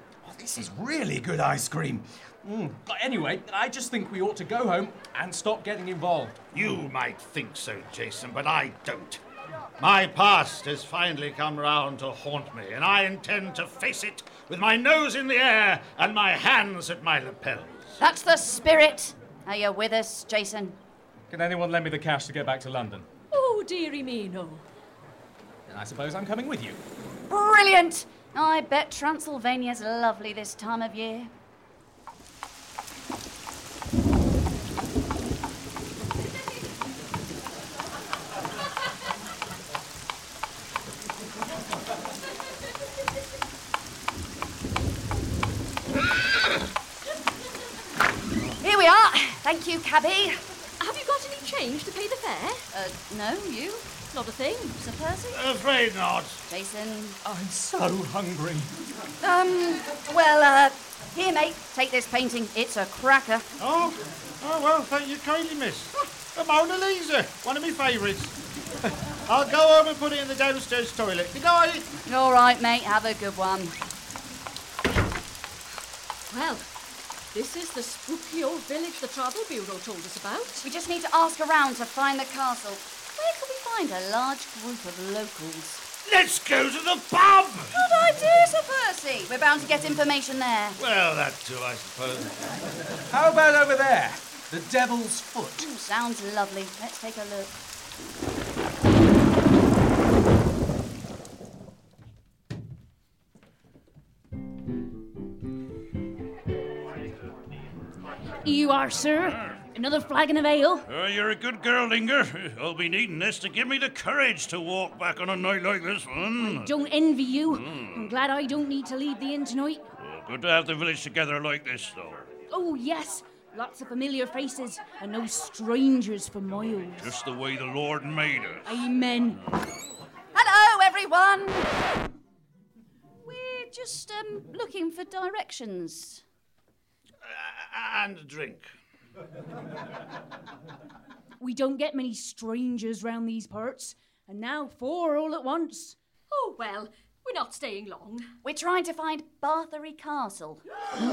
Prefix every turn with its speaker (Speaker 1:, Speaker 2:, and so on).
Speaker 1: Oh, this is really good ice cream. Mm. But anyway, I just think we ought to go home and stop getting involved.
Speaker 2: You might think so, Jason, but I don't. My past has finally come round to haunt me, and I intend to face it with my nose in the air and my hands at my lapels.
Speaker 3: That's the spirit. Are you with us, Jason?
Speaker 1: Can anyone lend me the cash to get back to London?
Speaker 4: Oh, dearie me, no.
Speaker 1: Then I suppose I'm coming with you.
Speaker 3: Brilliant! I bet Transylvania's lovely this time of year. Here we are. Thank you, cabby.
Speaker 4: Have you got any change to pay the fare?
Speaker 3: Uh, no, you,
Speaker 4: Not a thing.
Speaker 3: Sir Percy,
Speaker 2: Afraid not.
Speaker 3: Jason.
Speaker 1: I'm so hungry.
Speaker 3: Um, well, uh, here, mate. Take this painting. It's a cracker.
Speaker 2: Oh, oh well, thank you kindly, miss. The Mona Lisa, one of my favourites. I'll go home and put it in the downstairs toilet. Good night.
Speaker 3: All right, mate. Have a good one.
Speaker 4: Well, this is the spooky old village the Travel Bureau told us about.
Speaker 3: We just need to ask around to find the castle. Where can we find a large group of locals?
Speaker 2: Let's go to the pub.
Speaker 3: Good idea, Sir Percy. We're bound to get information there.
Speaker 2: Well, that too, I suppose.
Speaker 1: How about over there? The Devil's Foot.
Speaker 3: Ooh, sounds lovely. Let's take a look.
Speaker 5: You are, sir. Another flagon of ale.
Speaker 6: Oh, you're a good girl, Inger. I'll be needing this to give me the courage to walk back on a night like this one.
Speaker 5: Don't envy you. I'm glad I don't need to leave the inn tonight.
Speaker 6: Oh, good to have the village together like this, though.
Speaker 5: Oh, yes. Lots of familiar faces and no strangers for miles.
Speaker 6: Just the way the Lord made us.
Speaker 5: Amen.
Speaker 3: Hello, everyone. We're just um, looking for directions.
Speaker 2: And a drink.
Speaker 5: We don't get many strangers round these parts. And now four all at once.
Speaker 4: Oh, well, we're not staying long.
Speaker 3: We're trying to find Bathory Castle.